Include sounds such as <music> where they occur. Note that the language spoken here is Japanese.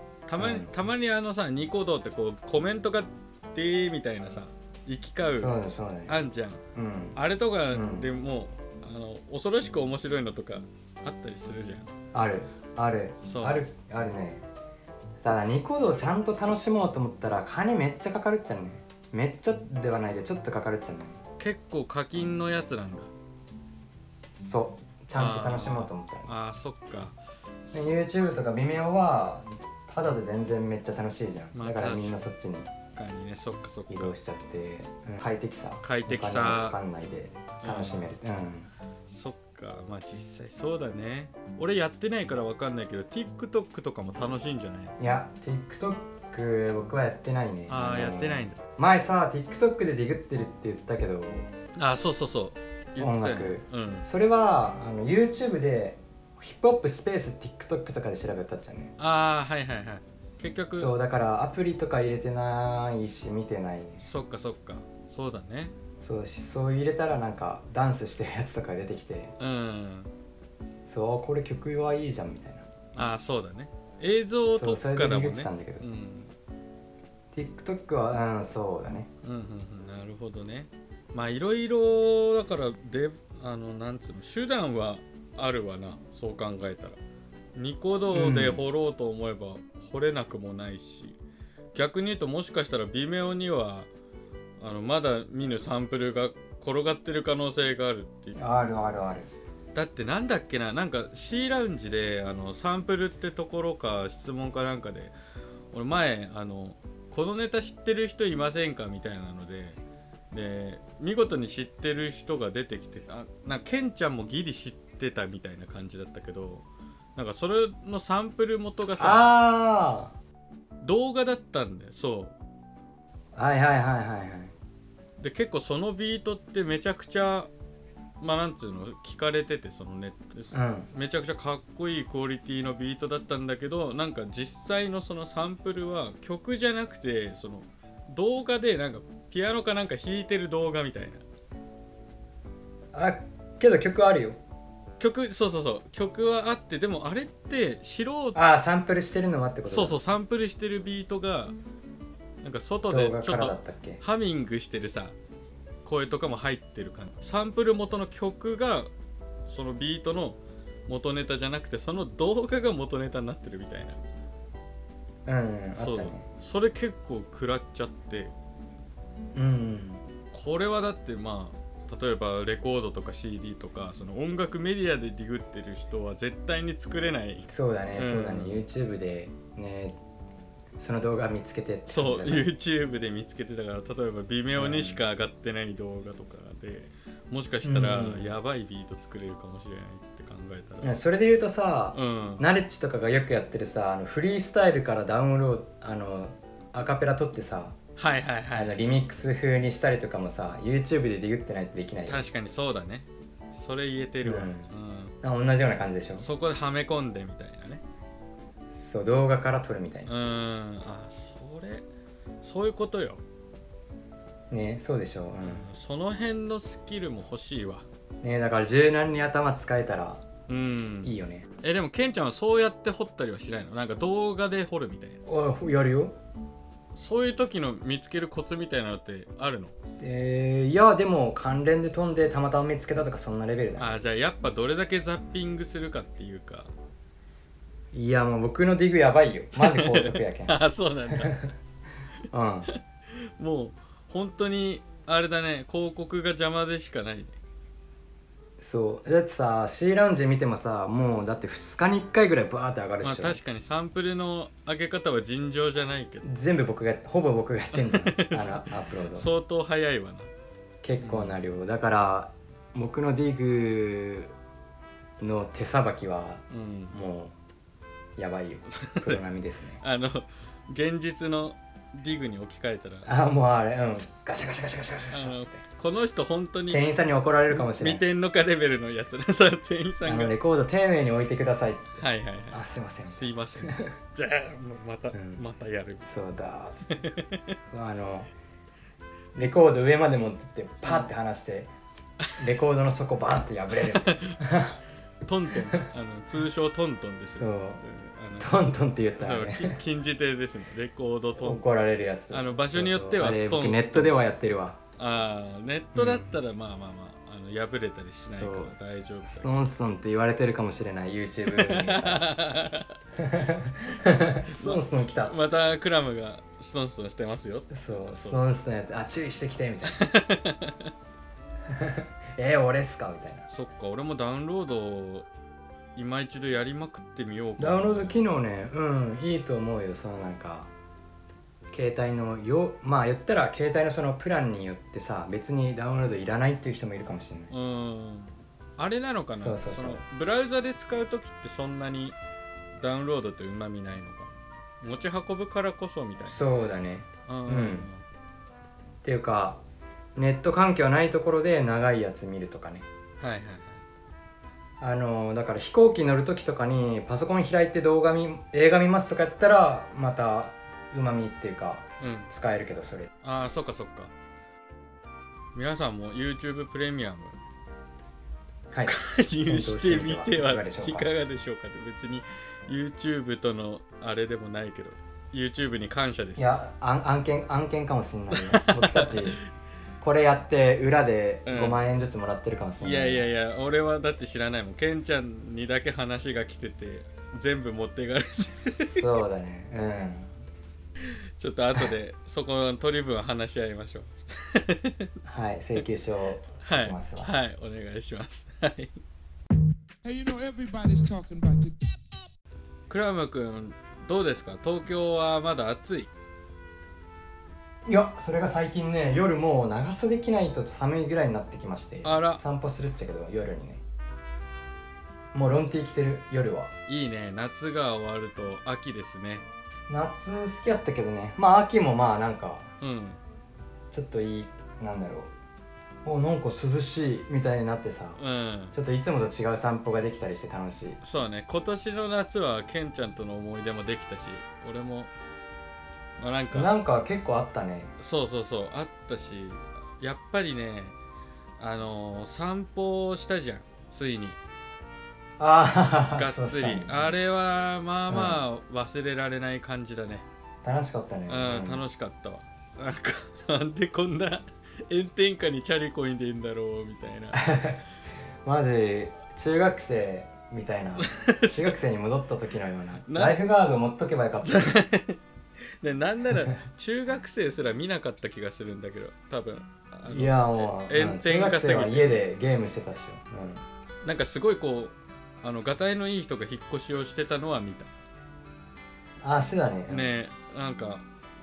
たまにうんたまにあのさニコ動ってこうコメントが「でー」みたいなさ行きそう交うだそうだあんじゃんうんあれとかうんでもう、あの恐ろしく面白いのとかあったりするじゃんあるあるそうあるあるねただニコ動ちゃんと楽しもうと思ったら金めっちゃかかるっちゃねめっちゃではないでちょっとかかるっちゃね結構課金のやつなんだそうちゃんと楽しもうと思ったらあーそっかで YouTube とか微妙はただで全然めっちゃ楽しいじゃん、まあだからみんなそっちに他にねそっかそっか移動しちゃって、うん快適さ快適さお金もかかんないで楽しめる、うんそっかまあ実際そうだね俺やってないからわかんないけど TikTok とかも楽しいんじゃないいや TikTok 僕はやってないねああやってないんだ前さ TikTok でディグってるって言ったけどあーそうそうそう言ってたよねうんそれはあの YouTube でヒップホップスペース TikTok とかで調べたっちゃねああはいはいはい結局そうだからアプリとか入れてないし見てないねそっかそっかそうだねそうだしそう入れたらなんかダンスしてるやつとか出てきてうんそうこれ曲はいいじゃんみたいなああそうだね映像をそ撮うっそれかでら見もれてねたんだけど、うん TikTok はうんそうだねうんうんうんなるほどねまあいろいろだからであのなんつうの手段はあるわなそう考えたらニコ動でうん掘ろうと思えば掘れなくもないし、逆に言うともしかしたら微妙にはあのまだ見ぬサンプルが転がってる可能性があるっていうあるあるあるだってなんだっけななんか C ラウンジであのサンプルってところか質問かなんかで俺前あのこのネタ知ってる人いませんかみたいなのでで見事に知ってる人が出てきてあなんかケンちゃんもギリ知ってたみたいな感じだったけどなんかそれのサンプル元がさあ動画だったんだよそうあはいはいはいはいはいで結構そのビートってめちゃくちゃまあなんつうの聞かれててそのネット、うめちゃくちゃかっこいいクオリティのビートだったんだけどなんか実際のそのサンプルは曲じゃなくてその動画でなんかピアノかなんか弾いてる動画みたいなあけど曲あるよ曲そうそうそう曲はあってでもあれって素人ああサンプルしてるのはってことそうそううサンプルしてるビートがなんか外で動画ちかょっらだとったっけハミングしてるさ声とかも入ってる感じサンプル元の曲がそのビートの元ネタじゃなくてその動画が元ネタになってるみたいなうんうんあったそうねそれ結構食らっちゃってうんこれはだってまあ例えばレコードとか CD とかその音楽メディアでディグってる人は絶対に作れ <laughs> ないそうだね、うんそうだね YouTube でねその動画見つけてって感そうじだね YouTube で見つけてたから例えば微妙にしか上がってない動画とかでもしかしたらうんやばいビート作れるかもしれないって考えたら、いやそれで言うとさ、うん、ナレッジとかがよくやってるさあのフリースタイルからダウンロードあのアカペラ撮ってさ、はいはいはあのいリミックス風にしたりとかもさ YouTube でディグってないとできないよ確かにそうだねそれ言えてるわ、ううんんあ同じような感じでしょそこではめ込んでみたいなねそう動画から撮るみたいうな、んあそれそういうことよ、ねそうでしょ、その辺のスキルも欲しいわうんねだから柔軟に頭使えたらうんいいよね、えでもケンちゃんはそうやって掘ったりはしないのなんか動画で掘るみたいなおやるよそういう時の見つけるコツみたいなのってあるのえーいやでも関連で飛んでたまたま見つけたとかそんなレベルだねあじゃあやっぱどれだけザッピングするかっていうかいやもう僕のディグやばいよマジ高速 <laughs> やけんあそうなんだうんもう本当にあれだね広告が邪魔でしかないねそうだってさ C ラウンジ見てもさもうだって2日に1回ぐらいバーって上がるでまあしょ、確かにサンプルの上げ方は尋常じゃないけど全部僕がほぼ僕がやって <laughs> んじゃんあのアップロード相当早いわな結構な量だから僕のディグの手さばきはうんもうやばいよプロ並みですねあの現実のディグに置き換えたらあもうあれうんガシャガシャガシャガシャガシャガシあャっのつってこの人本当に店員さんに怒られるかもし見れないてんのかレベルのやつなさ店員さあんがのはいレコード丁寧に置いてくださいっつってはいはいあすいませんすいま <laughs> せんじゃあまたうんまたやるそうだーっつってあのレコード上まで持ってってパーって離してレコードの底バーって破れるトントンあの通称トントンですそよううんあのトントンって言ったそらうねき禁じ手ですねレコードトントン怒られるやつあの場所によってはそうそうストーンあれ僕ネットではやってるわああネットだったらまあまあまああの破れたりしないからそう大丈夫だスけトどーンストーンって言われてるかもしれない YouTube にストーンストーン来たっつってまたクラムがストンストンしてますよ <laughs> そうそうストーンストーンやってあ注意してきてみたいな <laughs> <laughs> え俺っすかみたいなそっか俺もダウンロードを今一度やりまくってみようかなダウンロード機能ねうんいいと思うよそのなんか携帯のよまあ言ったら携帯のそのプランによってさ別にダウンロードいらないっていう人もいるかもしれないうんあれなのかなそうそうそうのブラウザで使う時ってそんなにダウンロードってうまみないのかな持ち運ぶからこそみたいそうだねなうんうんっていうかネット環境ないところで長いやつ見るとかねはいはいはいあのだから飛行機乗る時とかにパソコン開いて動画見映画見ますとかやったらまたうまみっていうかうん使えるけどそれああそっかそっか皆さんも YouTube プレミアムはい加入してみてはいかいがでしょうかかがでしょうかって別に YouTube とのあれでもないけど YouTube に感謝ですいや案案件案件かもし <laughs> んないね僕たちこれやって裏でうん5万円ずつもらってるかもしんないい、やいやいや俺はだって知らないもんケンちゃんにだけ話が来てて全部持っていかれてそうだねうんちょっと後で <laughs> そこの取り分話し合いましょうはい請求書をは書いきますわ、はいお願いしますはい Hey, you know everybody's talking about the クラム君どうですか東京はまだ暑いいやそれが最近ね夜もう長袖着ないと寒いぐらいになってきましてあら散歩するっちゃけど夜にねもうロンティー着てる夜はいいね夏が終わると秋ですね夏好きやったけどねまあ秋もまあなんかうんちょっといいなんだろうおなんか涼しいみたいになってさうんちょっといつもと違う散歩ができたりして楽しいそうね今年の夏はケンちゃんとの思い出もできたし俺も、まあ、なんかなんか結構あったねそうそうそうあったしやっぱりねあのー散歩をしたじゃんついにああがっつりあれはまあまあ忘れられない感じだね楽しかったねうん楽しかったわなんか <laughs> なんでこんな <laughs> 炎天下にチャリこいでんだろうみたいなマジ中学生みた <laughs> いな中学生に戻った時のようななライフガード持っとけばよかった <laughs> でなんなら中学生すら見なかった気がするんだけど多分あのいやもうえ炎天うん下中学す生ぎはて家でゲームしてたっしょ、なんかすごいこうあのがたいのいい人が引っ越しをしてたのは見たうん、ああしてたねうんねえなんか